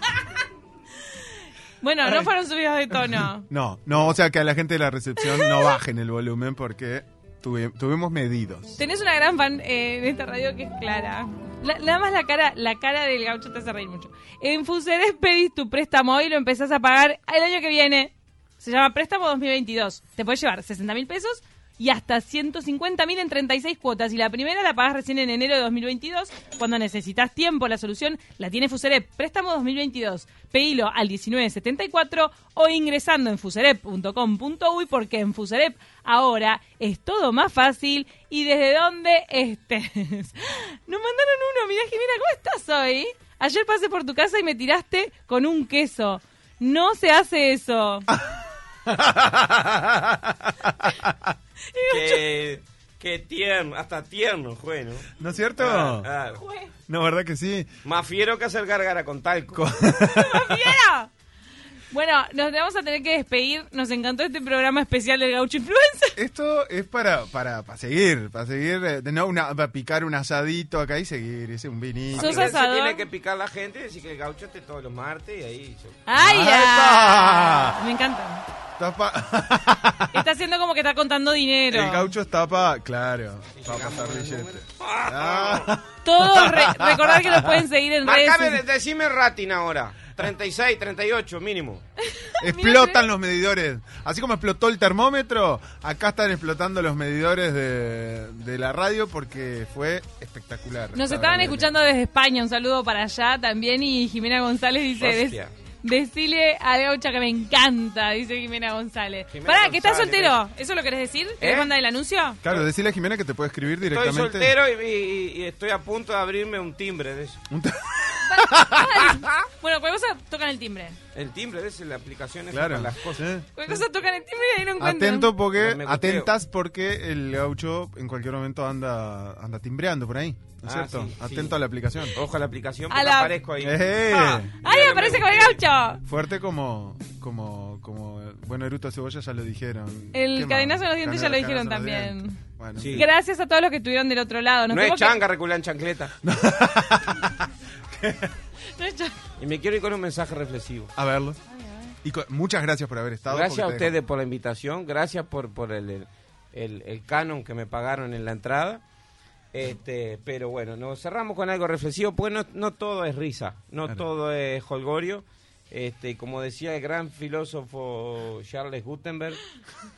Bueno, no fueron subidos de tono. No, no, o sea que a la gente de la recepción no bajen el volumen porque tuvi- tuvimos medidos. Tenés una gran fan eh, en esta radio que es Clara. La- nada más la cara, la cara del gaucho te hace reír mucho. En Fuseres pedís tu préstamo y lo empezás a pagar el año que viene. Se llama Préstamo 2022. Te puedes llevar 60 mil pesos y hasta 150 mil en 36 cuotas. Y la primera la pagás recién en enero de 2022. Cuando necesitas tiempo, la solución la tiene Fuserep. Préstamo 2022. Pedilo al 1974 o ingresando en fuserep.com.uy porque en Fuserep ahora es todo más fácil y desde donde estés. Nos mandaron uno. Mirá, Jimena, ¿cómo estás hoy? Ayer pasé por tu casa y me tiraste con un queso. No se hace eso. qué, qué tierno, hasta tierno, bueno. ¿No es cierto? Jue- No, ¿verdad que sí? ah. Más fiero que hacer gárgara con talco. ¡Fiera! Bueno, nos vamos a tener que despedir. Nos encantó este programa especial del Gaucho Influencer. Esto es para, para, para seguir, para seguir, eh, de- no, una, para picar un asadito acá y seguir, ese un vinito. Sos Se asador. tiene que picar la gente y decir que el gaucho esté todos los martes y ahí. yo- ¡Ay, ¡Epa! ya! Me encanta. Tapa- Está haciendo como que está contando dinero. El gaucho está para, claro, para pasar billetes. Ah, Todos re- recordad que nos pueden seguir en redes. Marcame, sociales. decime rating ahora. 36, 38 mínimo. explotan los medidores. Así como explotó el termómetro, acá están explotando los medidores de, de la radio porque fue espectacular. Nos Para estaban la- escuchando desde España. Un saludo para allá también. Y Jimena González dice: Hostia. des- Decile a Gaucha que me encanta, dice Jimena González. Jimena Pará, que estás González. soltero. ¿Eso lo querés decir? ¿Querés ¿Eh? mandar el anuncio? Claro, decirle a Jimena que te puede escribir Estoy directamente. soltero y, y- y estoy a punto de abrirme un timbre de eso. Ah. Están- bueno, cualquier cosa tocan el timbre. El timbre, ¿ves? La aplicación es Claro. para las cosas. sí. Cualquier cosa tocan el timbre y ahí no encuentran. Atento porque, No me gusteo. atentas porque el gaucho en cualquier momento anda, anda timbreando por ahí, ¿no es Ah, cierto? sí, sí. Atento a la aplicación. Ojo a la aplicación A porque la- aparezco ahí. Eh. ¡Ay, Ah. aparece con el gaucho! Fuerte como, como, como, bueno, Eruto Cebolla ya lo dijeron. El ¿Qué más? cadenazo en los dientes ya lo Cadena- dijeron cadenazo en los también. dientes. Bueno, Sí. Gracias a todos los que estuvieron del otro lado. Nos No es vemos que- changa recular en chancleta. No es changa. Y me quiero ir con un mensaje reflexivo. a verlo. Y co- muchas gracias por haber estado. Gracias a porque te ustedes por la invitación, gracias por, por el, el, el- el canon que me pagaron en la entrada. Este, pero bueno, nos cerramos con algo reflexivo, pues no, no todo es risa, no Claro. todo es holgorio. Este, como decía el gran filósofo Charles Gutenberg,